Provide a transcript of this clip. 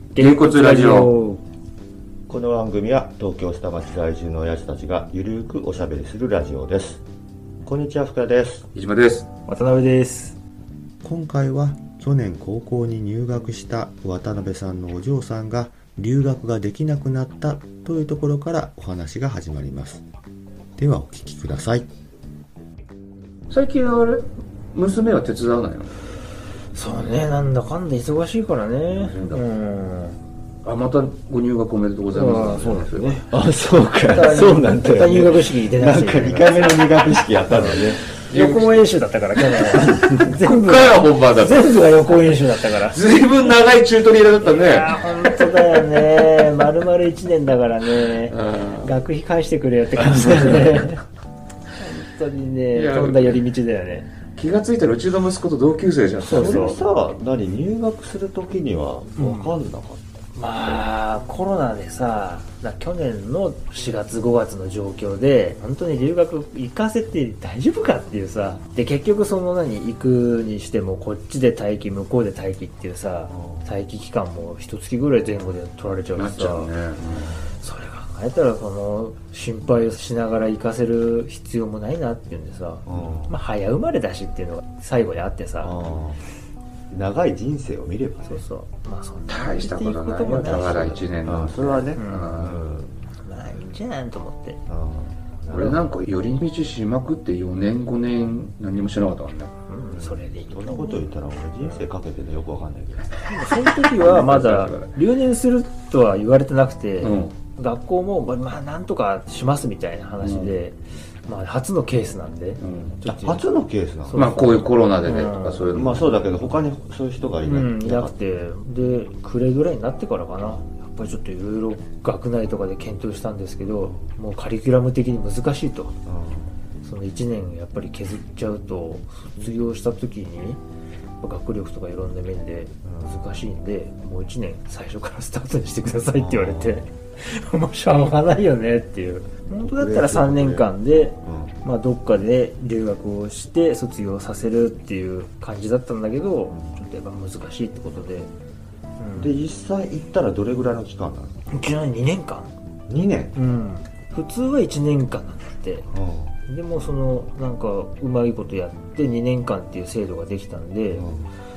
げんこつラジオ。この番組は東京下町在住の親父たちがゆるーくおしゃべりするラジオですこんにちは福田です飯島です。渡辺です。今回は去年高校に入学した渡辺さんのお嬢さんが留学ができなくなったというところからお話が始まりますではお聞きください最近あれ、娘は手伝わないのそうね、なんだかんだ忙しいからね。んだうん。あ、またご入学おめでとうございます。そうなんですよね。あそうまたかまた入学式出なくちゃいけない。目の入学式やったのね予行演習だったから、去年は。全部こっか、ら本番だ ぜ。全部が予行演習だったから。ずいぶん長いチュートリアルだったいやね。ー、本当だよね。丸々1年だからね。あー学費返してくれよって感じだよね。本当にね、いや飛んだ寄り道だよね。気がついたらうちの息子と同級生じゃん。そうそう俺さ何入学する時には分かんなかった、まあコロナでさだ去年の4月5月の状況で本当に留学行かせて大丈夫かっていうさで結局その何行くにしてもこっちで待機向こうで待機っていうさ待機期間も一月ぐらい前後で取られちゃうなっしちゃさうね。それ考えたらその心配をしながら行かせる必要もないなっていうんでさうんまあ早生まれだしっていうのが最後にあってさあー長い人生を見ればねそうそうまあそんな大したことない行よ。くたもなからいし1年あのー。それはね、うんうんないんじゃないと思ってうん俺なんか寄り道しまくって4年5年何もしなかったからね。うんそれでいいとそ思んなうこと言ったら俺人生かけてねよくわかんないけどその時はまだ留年するとは言われてなくて、うん。学校もまあまあなんとかしますみたいな話で、まあ初のケースなんで、うんちょっと初のケースなそうまあこういうコロナでねとかそういうののまもあそうだけど他にそういう人がいなうい、ん、いなくてで暮れぐらいになってからかなやっぱりちょっといろいろ学内とかで検討したんですけどもうカリキュラム的に難しいとその1年やっぱり削っちゃうと卒業した時に学力とかいろんな面で難しいんで、もう1年最初からスタートにしてくださいって言われて もうしょうがないよねっていう本当だったら3年間で、うんまあ、どっかで留学をして卒業させるっていう感じだったんだけどちょっとやっぱ難しいってことで、うん、でで実際行ったらどれぐらいの期間なのいきなり2年間、 2年、うん、普通は1年間なんだってでもそのなんかうまいことやって2年間っていう制度ができたんで、